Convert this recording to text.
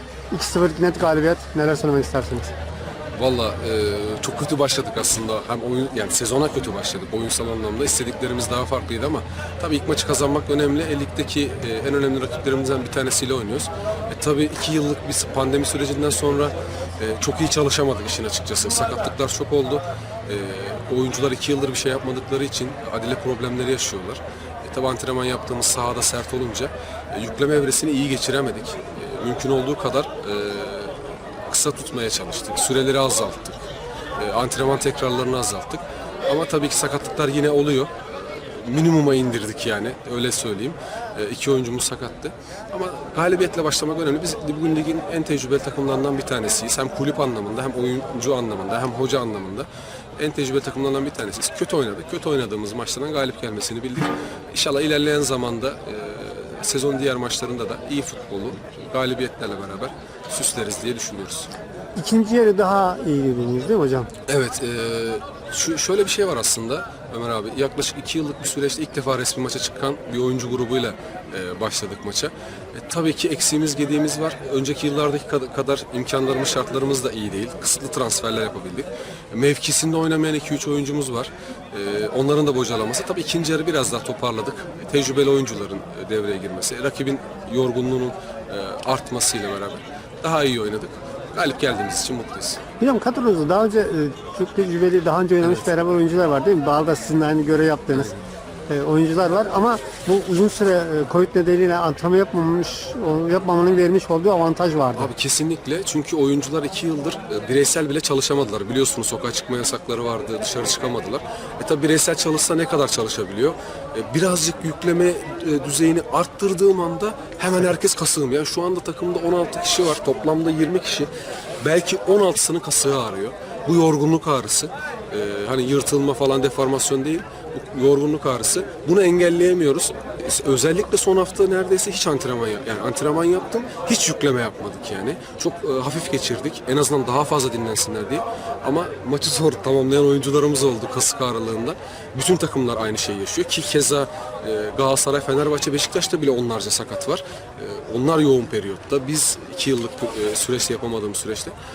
2-0 net galibiyet. Neler söylemek istersiniz? Valla e, çok kötü başladık aslında. Hem oyun yani sezona kötü başladık oyunsal anlamda. İstediklerimiz daha farklıydı ama tabii ilk maçı kazanmak önemli. E, ligdeki e, en önemli rakiplerimizden bir tanesiyle oynuyoruz. E, tabii iki yıllık bir pandemi sürecinden sonra e, çok iyi çalışamadık işin açıkçası. Sakatlıklar çok oldu. E, oyuncular iki yıldır bir şey yapmadıkları için adile problemleri yaşıyorlar. E, tabii antrenman yaptığımız sahada sert olunca e, yükleme evresini iyi geçiremedik. E, mümkün olduğu kadar e, kısa tutmaya çalıştık. Süreleri azalttık. Antrenman tekrarlarını azalttık. Ama tabii ki sakatlıklar yine oluyor. Minimuma indirdik yani öyle söyleyeyim. E, iki oyuncumuz sakattı. Ama galibiyetle başlamak önemli. Biz bugün ligin en tecrübeli takımlarından bir tanesiyiz. Hem kulüp anlamında hem oyuncu anlamında hem hoca anlamında en tecrübeli takımlardan bir tanesiyiz. Kötü oynadık. Kötü oynadığımız maçlardan galip gelmesini bildik. İnşallah ilerleyen zamanda e, sezon diğer maçlarında da iyi futbolu galibiyetlerle beraber süsleriz diye düşünüyoruz. İkinci yarı daha iyi dediniz değil mi hocam? Evet, e, şu şöyle bir şey var aslında Ömer abi. Yaklaşık iki yıllık bir süreçte ilk defa resmi maça çıkan bir oyuncu grubuyla e, başladık maça. E, tabii ki eksiğimiz, gediğimiz var. Önceki yıllardaki kad- kadar imkanlarımız, şartlarımız da iyi değil. Kısıtlı transferler yapabildik. E, mevkisinde oynamayan 2-3 oyuncumuz var. E, onların da bocalaması. Tabii ikinci yarı biraz daha toparladık. E, tecrübeli oyuncuların e, devreye girmesi, rakibin yorgunluğunun e, artmasıyla beraber daha iyi oynadık. Galip geldiğimiz için mutluyuz. Hocam kadronuzda daha önce e, çok tecrübeli, daha önce oynamış beraber oyuncular var değil mi? Bağda sizin aynı görev yaptığınız oyuncular var ama bu uzun süre e, Covid nedeniyle antrenman yapmamış, yapmamanın vermiş olduğu avantaj vardı. Abi kesinlikle çünkü oyuncular iki yıldır e, bireysel bile çalışamadılar. Biliyorsunuz sokağa çıkma yasakları vardı, dışarı çıkamadılar. E tabi bireysel çalışsa ne kadar çalışabiliyor? E, birazcık yükleme e, düzeyini arttırdığım anda hemen herkes kasığım. Yani şu anda takımda 16 kişi var, toplamda 20 kişi. Belki 16'sının kasığı ağrıyor. Bu yorgunluk ağrısı. e, hani yırtılma falan deformasyon değil. Yorgunluk ağrısı. Bunu engelleyemiyoruz. Özellikle son hafta neredeyse hiç antrenman yap yani antrenman yaptım. Hiç yükleme yapmadık yani. Çok e, hafif geçirdik. En azından daha fazla dinlensinler diye. Ama maçı zor tamamlayan oyuncularımız oldu kasık ağrılığında. Bütün takımlar aynı şeyi yaşıyor ki keza e, Galatasaray, Fenerbahçe, Beşiktaş'ta bile onlarca sakat var. E, onlar yoğun periyotta. Biz iki yıllık e, süreçte yapamadığımız süreçte